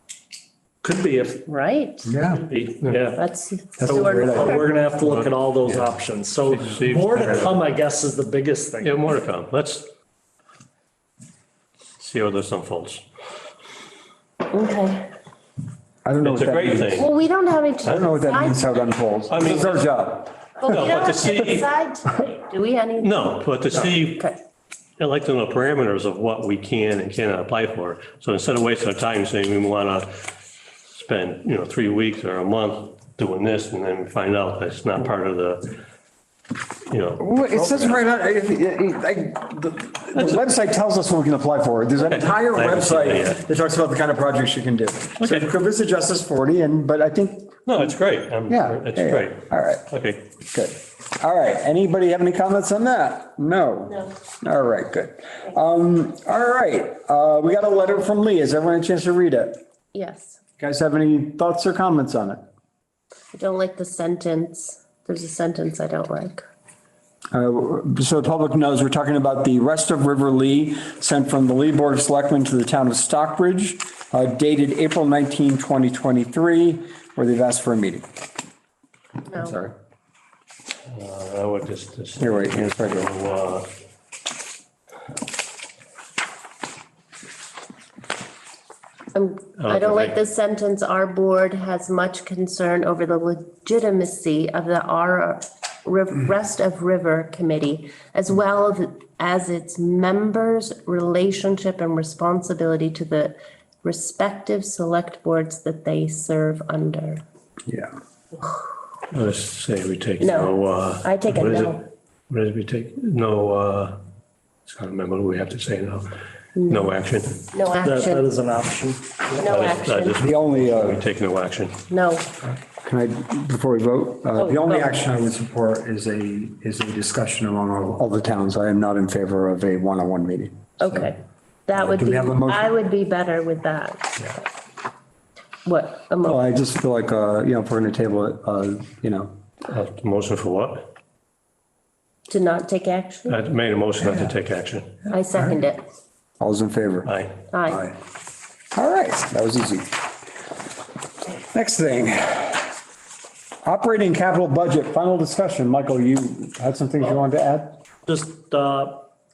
Could be if, right? Yeah. yeah. That's. So sewer we're and idea. water. gonna have to look at all those options. So Steve- more to come, I guess, is the biggest thing. Yeah, more to come. Let's see how this unfolds. Okay. I don't know. It's what a that means. great thing. Well, we don't have any. I don't know what that means, how it unfolds. I mean- It's our job. But we No, don't but to have to see- decide tonight, do we, any? No, but to see, Okay. I'd like to know parameters of what we can and cannot apply for. So instead of wasting our time saying we want to spend, you know, three weeks or a month doing this and then we find out that's not part of the, you know. Well, It says right on, it- it- it- I- the the website tells us what we can apply for. There's an entire I haven't seen that website yet. that talks about the kind of projects you can do. So Okay. you could visit Justice 40 and, but I think, No, it's great. I'm- yeah. It's yeah, yeah. great. All right, Okay. good. All right, anybody have any comments on that? No? No. All right, good. Um, all right, uh, we got a letter from Lee. Has everyone had a chance to read it? Yes. Guys have any thoughts or comments on it? I don't like the sentence. There's a sentence I don't like. Uh, So the public knows, we're talking about the rest of River Lee, sent from the Lee Board of Selectmen to the town of Stockbridge, uh, dated April 19, 2023, where they've asked for a meeting. No. Sorry. Uh, I would just. just- Here, wait, it's right here. So, uh, I'm- Um, Oh, I don't like this sentence, our board has much concern over the legitimacy of the R, Riv- Rest of River Committee, as well as- as its members' relationship and responsibility to the respective select boards that they serve under. Yeah. Let's say we take No, no. uh, I take a what is no. it? What is it we take? No, uh, I can't remember what we have to say now. No action. No That, that action, is an option. Mm. no I just- I action, just- The only, We uh, take no action. no. can I, before we vote, uh, the Oh, only vote. action I would support is a, is a discussion among all all the towns. I am not in favor of a one-on-one meeting. Okay, that would Do we be, have a motion? I would be better with that. What, a Well, mo- I just feel like, uh, you know, if we're going to table it, uh, you know, Uh, Motion for what? to not take Uh, action? I made a motion not to take action. I second it. all's in favor. Aye. Aye. Aye. All right, that was easy. Next thing. Operating capital budget, final discussion. Michael, you had some things you wanted to add? Just, uh,